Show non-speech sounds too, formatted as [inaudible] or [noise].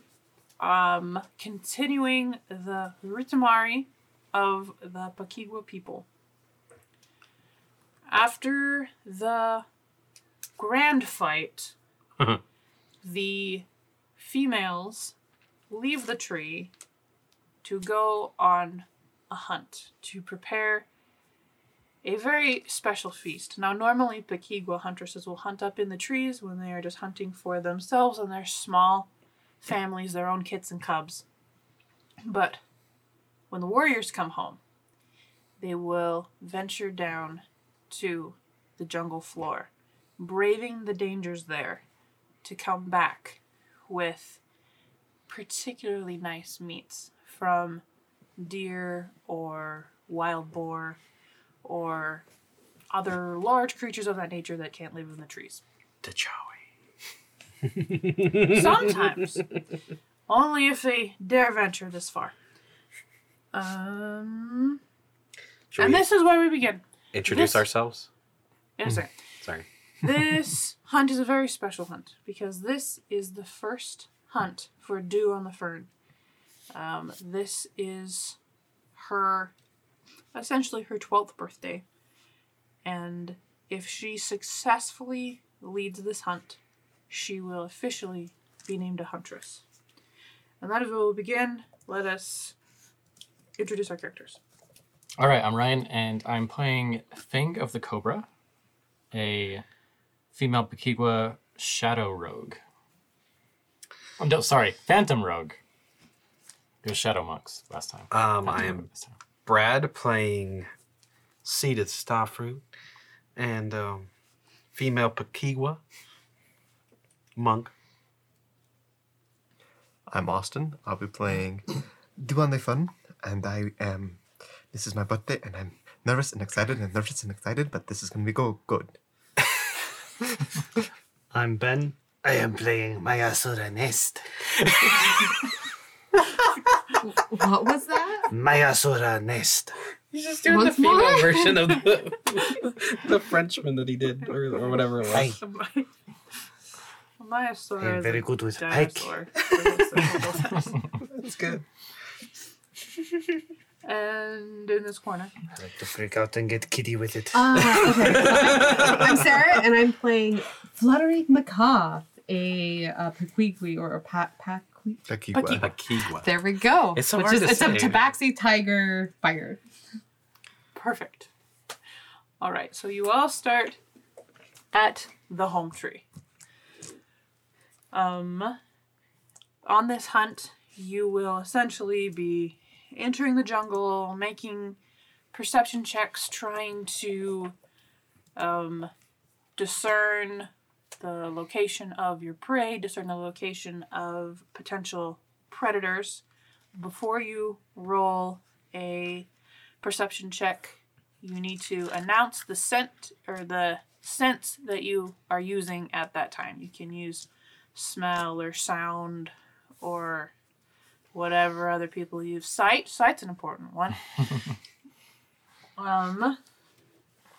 Um, continuing the Ritamari of the Pakigwa people. After the grand fight, the females leave the tree to go on a hunt to prepare a very special feast. Now, normally Pequigua huntresses will hunt up in the trees when they are just hunting for themselves and their small families, their own kits and cubs. But when the warriors come home, they will venture down to the jungle floor, braving the dangers there to come back with particularly nice meats from deer or wild boar or other large creatures of that nature that can't live in the trees. T'Chawi. Sometimes. Only if they dare venture this far. Um, Should and we this is where we begin. introduce this- ourselves? In a second. Sorry. This hunt is a very special hunt because this is the first hunt for Dew on the Fern. Um, this is her, essentially her 12th birthday. And if she successfully leads this hunt, she will officially be named a huntress. And that is where we'll begin. Let us introduce our characters. All right, I'm Ryan, and I'm playing Thing of the Cobra, a female Pequigua shadow rogue. Oh, no, sorry, phantom rogue. They were shadow monks last time. Um, I Phantom am rogue this time. Brad playing Seeded Starfruit and um, female Pakigwa monk. I'm Austin. I'll be playing Duan Fun, and I am. This is my birthday, and I'm nervous and excited, and nervous and excited. But this is gonna be go good. I'm Ben. I am playing Mayasura Nest. What was that? Mayasura Nest. He's just doing the Once female more? version of the, the Frenchman that he did or, or whatever it [laughs] I Amaya Sora am is a very good with [laughs] pike. dinosaur. So [laughs] That's good. [laughs] and in this corner, I like to freak out and get kitty with it. Uh, [laughs] okay. I'm Sarah, and I'm playing Fluttery Macaw, a uh, Pequigui or a pa- Paqui. Pequigua. Pakigwa. There we go. It's so Which hard is, to it's a say. tabaxi tiger fire. Perfect. All right, so you all start at the home tree. Um, on this hunt, you will essentially be entering the jungle, making perception checks, trying to um, discern the location of your prey, discern the location of potential predators before you roll a perception check. You need to announce the scent or the sense that you are using at that time. You can use smell or sound or whatever other people use. Sight, sight's an important one. um